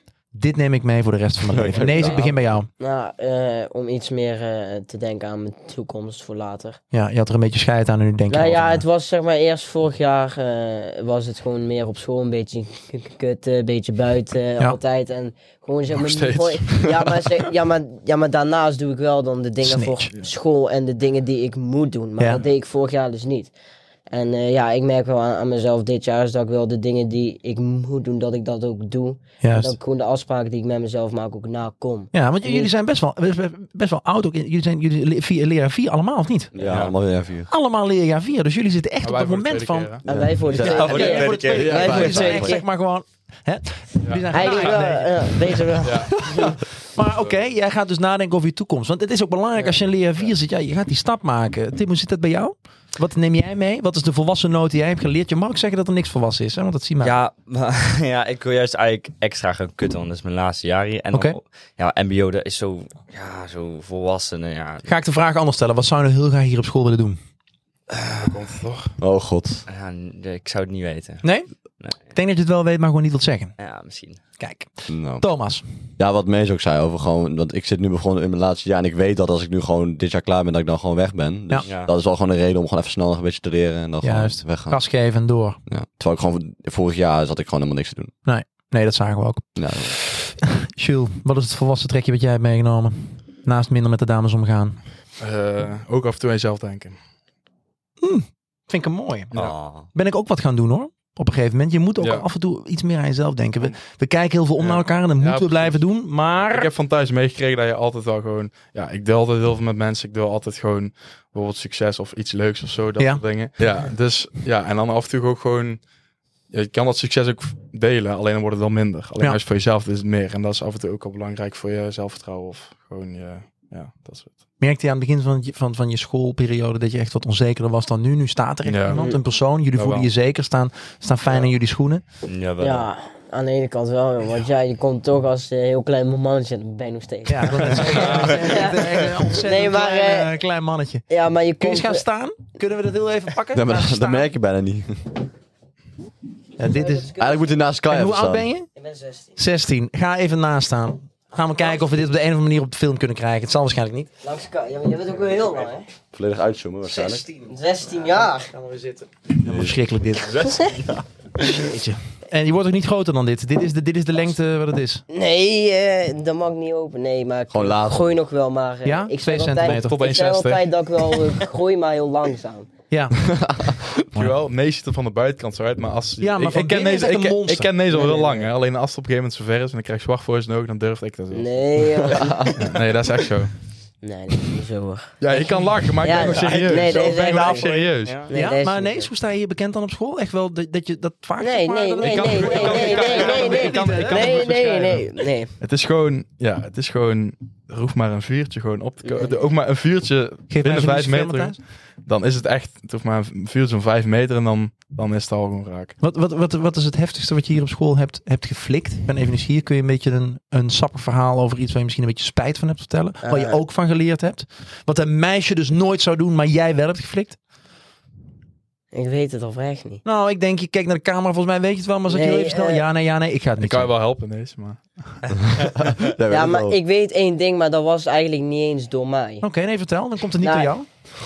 dit neem ik mee voor de rest van mijn leven. Nee, dus ik begin bij jou. nou, eh, om iets meer eh, te denken aan mijn toekomst voor later. Ja, je had er een beetje scheid aan en nu denk je Nou wel ja, van, het was zeg maar eerst vorig jaar eh, was het gewoon meer op school een beetje k- k- kut, eh, een beetje buiten eh, Ja. altijd en gewoon zeg Nog maar niet steeds. mooi- ja, maar zeg- ja, maar ja, maar daarnaast doe ik wel dan de dingen Snitch. voor school en de dingen die ik moet doen, maar Ja. dat deed ik vorig jaar dus niet. En eh, ja, ik merk wel aan, aan mezelf dit jaar is dat ik wel de dingen die ik moet doen, dat ik dat ook doe. En Juist. dat ik gewoon de afspraken die ik met mezelf maak ook nakom. Ja, want j- jullie zijn best wel, best, best wel oud. Ook. Jullie zijn jullie le- vier, leraar vier allemaal, of niet? Ja, allemaal weer vier. Allemaal leraar vier. Dus jullie zitten echt Maar op wij het voor de moment tweede van... keer, hè? En wij voor de Ja, tweede voor de keer. Ja, voor de tweede Ja, keer. voor de Jullie zijn tweede echt, keer. zeg maar gewoon... Hè? Jullie zijn gaan Eigenlijk wel, nadenken. ja, beter wel. Maar oké, jij gaat dus nadenken over je toekomst. Want het is ook belangrijk als je in leraar 4 zit. Ja, je gaat die stap maken. Tim, hoe zit dat bij jou? Wat neem jij mee? Wat is de volwassen noot die jij hebt geleerd? Je mag ook zeggen dat er niks volwassen is, hè? want dat zien we. Ja, maar- ja, ik wil juist eigenlijk extra gaan kutten, want dat is mijn laatste jaar hier. En dan- Oké. ja, MBO, dat is zo, ja, zo volwassenen, ja. Ga ik de vraag anders stellen. Wat zou je nou heel graag hier op school willen doen? Komt het toch? Oh god. ja. n- Ik zou het niet weten. Nee? Ik denk dat je het wel weet, maar gewoon niet wilt zeggen. Ja, misschien. Kijk, Nou. Thomas. Ja, wat Mees ook zei over gewoon, want ik zit nu begonnen in mijn laatste jaar en ik weet dat als ik nu gewoon dit jaar klaar ben, dat ik dan gewoon weg ben. Dus Ja. dat is wel gewoon een reden om gewoon even snel nog een beetje te leren en dan Juist. gewoon weggaan. Gas geven en door. Ja. Terwijl ik gewoon vorig jaar zat ik gewoon helemaal niks te doen. Nee, dat zagen we ook. Ja. Jules, wat is het volwassen trekje wat jij hebt meegenomen? Naast minder met de dames omgaan. Eh, ook af en toe aan jezelf denken. Vind ik hem mooi. Ja. Oh. ben ik ook wat gaan doen hoor. Op een gegeven moment. Je moet ook Ja. af en toe iets meer aan jezelf denken. We, we kijken heel veel om Ja. naar elkaar en dat moeten we precies. blijven doen. Maar Ik heb van thuis meegekregen dat je altijd wel gewoon... Ja, ik deel altijd heel veel met mensen. Ik deel altijd gewoon bijvoorbeeld succes of iets leuks of zo. Dat Ja. soort dingen. Ja, dus ja, en dan af en toe ook gewoon je kan dat succes ook delen, alleen dan wordt het dan minder. Alleen Ja. als je voor jezelf is het meer. En dat is af en toe ook al belangrijk voor je zelfvertrouwen of gewoon je, ja, dat soort. Merkte je aan het begin van, je- van, van je schoolperiode dat je echt wat onzekerder was dan nu? Nu staat er echt Ja. iemand, een persoon. Jullie Ja, voelen wel. je zeker, staan, staan fijn in jullie schoenen. Ja, wel. Ja, aan de ene kant wel, joh, want ja, je komt toch als eh, heel klein momentje, dat ben je nog steeds. Ja, Ja, dat is echt- dat is echt een ontzettend Nee, maar, klein, eh, eh, klein mannetje. maar je Kun je komt... eens gaan staan? Kunnen we dat heel even pakken? Ja, maar Laten dat, dat staan. merk je bijna niet. Ja, dit is... Eigenlijk moet je naast Sky En hoe even oud staan. ben je? Ik ben 16. 16. Ga even naast staan. Gaan we kijken of we dit op de een of andere manier op de film kunnen krijgen. Het zal waarschijnlijk niet. Langs elkaar. Ja, maar je bent ook wel heel lang, hè? Volledig uitzoomen waarschijnlijk. 16 jaar. Gaan we weer zitten. Verschrikkelijk dit. Jeetje. En je wordt ook niet groter dan dit. Dit is de, dit is de lengte wat het is. Nee, eh, dat mag ik niet open. Nee, maar ik Gewoon later. groei nog wel, maar... eh, Ja? ik Twee zeg centimeter. Tot Altijd, ik zeg 1,60. altijd dat ik wel eh, groei, maar heel langzaam. Ja. Jawel, nee ziet er van de buitenkant zo uit, maar als... Ja, maar ik, van ik ken binnen is deze, het ik, een ken- monster. ik ken deze al heel lang, hè. Alleen als het op een gegeven moment zover is en dan krijg je zwart voor zijn ogen, dan durf ik dat niet. Nee, joh. Nee, dat is echt zo. nee, dat is niet zo hoor. Ja, je kan lachen, maar ik Ja, ben nog ja, serieus. nee, nee, ik ben nee, nog nee. serieus. Nee, dat ja? is Maar niet nee, zo. hoe sta je hier bekend dan op school? Echt wel dat, dat je dat vaak Nee, maar nee, dat- nee, kan- nee, ik nee, kan- nee, ik kan- nee, ik kan- ik kan- nee, ik kan- nee, ik kan- nee, nee, nee. Het is gewoon, ja, het is gewoon, er hoeft maar een vuurtje gewoon op te komen. Ook maar een vuurtje Geef mij binnen zo'n vijf film, meter. Matthijs. Dan is het echt, het hoeft maar een vuurtje van vijf meter en dan, dan is het al gewoon raak. Wat, wat, wat, wat is het heftigste wat je hier op school hebt, hebt geflikt? Ik ben even eens hier. Kun je een beetje een, een sappig verhaal over iets waar je misschien een beetje spijt van hebt vertellen? Waar je Eh. ook van geleerd hebt? Wat een meisje dus nooit zou doen, maar jij wel hebt geflikt? Ik weet het oprecht niet. Nou, ik denk, je kijkt naar de camera. Volgens mij weet je het wel, maar zeg je Nee, heel even snel. eh, ja, nee, ja, nee. Ik ga het Ik niet kan je doen. wel helpen in deze, maar Daar weet Ja, maar wel. ik weet één ding, maar dat was eigenlijk niet eens door mij. Oké, nee, vertel. Dan komt het niet Nou, door jou.